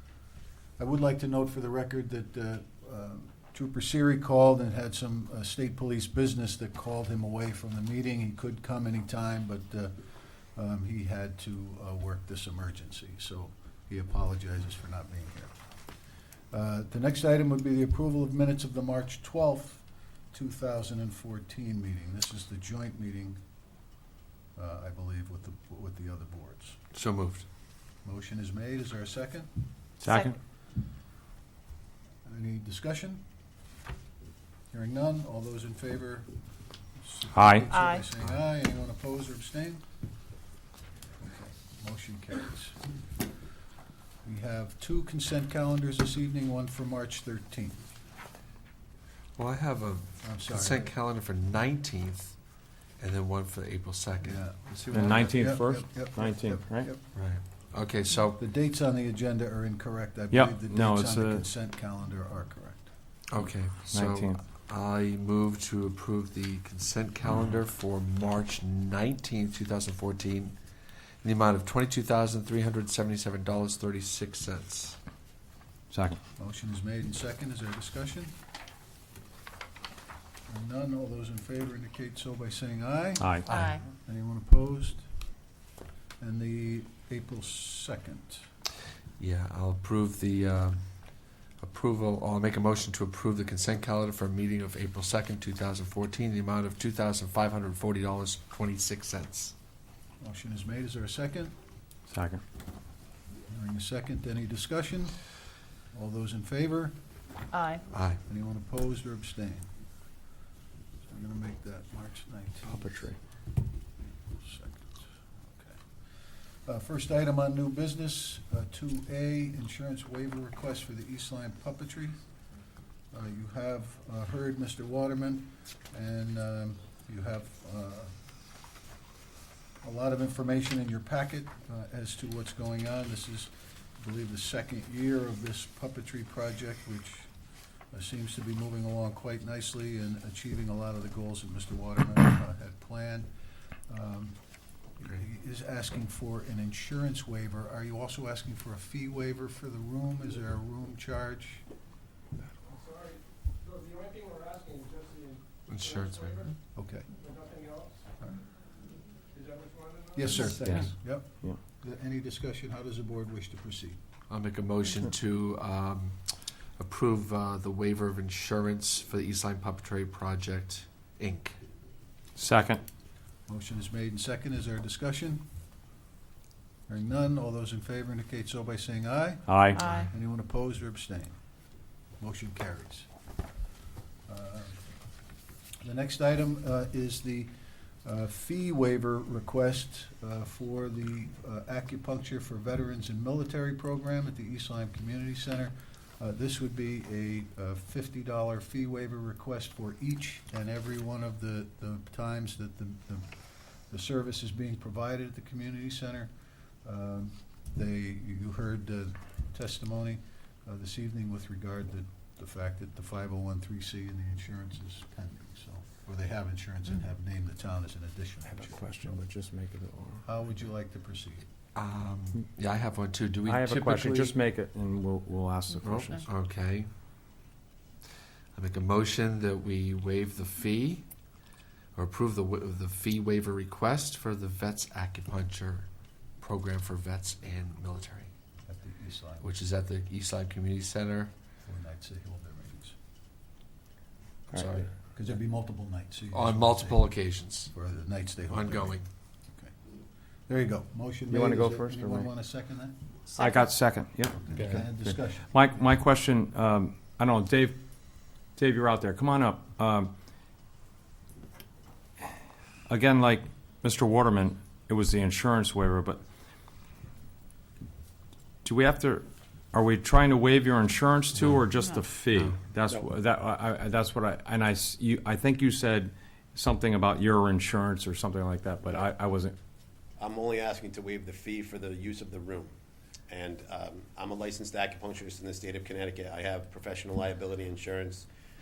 I would like to note for the record that uh, um, Trooper Siri called and had some uh, state police business that called him away from the meeting. He could come anytime, but uh, um, he had to uh, work this emergency, so he apologizes for not being here. Uh, The next item would be the approval of minutes of the March twelfth, two thousand and fourteen meeting. This is the joint meeting, uh, I believe, with the, with the other boards. So moved. Motion is made. Is there a second? Second. Any discussion? Hearing none. All those in favor? Aye. indicate so by Aye. Saying aye. Anyone opposed or abstain? Okay, Motion carries. We have two consent calendars this evening, one for March 13th. Well, I have a I'm sorry. consent calendar for 19th and then one for April 2nd. Yeah. You see The what I mean? Yep, 19th first? yep, yep, yep, 19th, yep, right? yep. Right. Okay, so, The dates on the agenda are incorrect. I Yep, believe the no, dates it's on the a- consent calendar are correct. okay, so 19th. I move to approve the consent calendar for March 19th, 2014, in the amount of $22,377.36. Second. Motion is made and second. Is there discussion? Hearing none. All those in favor indicate so by saying aye. Aye. Aye. Anyone opposed? And the April 2nd. Yeah, I'll approve the um, approval, I'll make a motion to approve the consent calendar for a meeting of April 2nd, 2014, the amount of $2,540.26. Motion is made. Is there a second? Second. Hearing a second, any discussion? All those in favor? Aye. Aye. Anyone opposed or abstain? So I'm going to make that March 19th. Puppetry. Second. Okay. Uh, First item on new business, uh, two A, insurance waiver request for the East Line Puppetry. Uh, You have uh, heard Mr. Waterman, and um, you have uh, a lot of information in your packet uh, as to what's going on. This is, I believe, the second year of this puppetry project, which uh, seems to be moving along quite nicely and achieving a lot of the goals that Mr. Waterman uh, had planned. Um, he Is asking for an insurance waiver. Are you also asking for a fee waiver for the room? Is there a room charge? Sorry, so the only thing we're asking is just the Insurance waiver. Okay. there's nothing else? All right. Is that what you wanted? to know? Yes, sir. Yes. Yep. Yeah. Th- Any discussion? How does the board wish to proceed? I'll make a motion to um, approve uh, the waiver of insurance for the Eastline Puppetry Project, Inc. Second. Motion is made and second. Is there discussion? Hearing none. All those in favor indicate so by saying aye. Aye. Aye. Anyone opposed or abstain? Motion carries. Uh, The next item uh, is the uh, fee waiver request uh, for the uh, acupuncture for veterans and military program at the East Lyme Community Center. Uh, This would be a uh, fifty-dollar fee waiver request for each and every one of the, the times that the, the- the service is being provided at the community center. Um, They, you heard uh, testimony uh, this evening with regard to the fact that the 501(c) and the insurance is pending, so, or they have insurance and have named the town as an additional. insurer. but just make it. How would you like to proceed? Um, Yeah, I have one too. Do we I have a question, typically- just make it, and we'll, we'll ask the Oh, questions. Okay. I make a motion that we waive the fee or approve the, wa- the fee waiver request for the Vets Acupuncture Program for Vets and Military, At the East Lyme, which is at the Eastside Community Center. for nights they hold their meetings. All right. Sorry, Because there'd be multiple nights. so you just on wanna multiple say- occasions, For the nights they hold their meetings. ongoing. There you go. Motion made. You wanna Is go there- first or Anyone me? want to second that? I got second, yeah. Okay, Okay. Discussion. My, my question, um, I don't know, Dave, Dave, you're out there, come on up. Um, Again, like Mr. Waterman, it was the insurance waiver, but do we have to, are we trying to waive your insurance too, or just the fee? That's, wha- that, I, I, that's what I, and I, s- you, I think you said something about your insurance or something like that, but I, I wasn't, I'm only asking to waive the fee for the use of the room. And um, I'm a licensed acupuncturist in the state of Connecticut. I have professional liability insurance.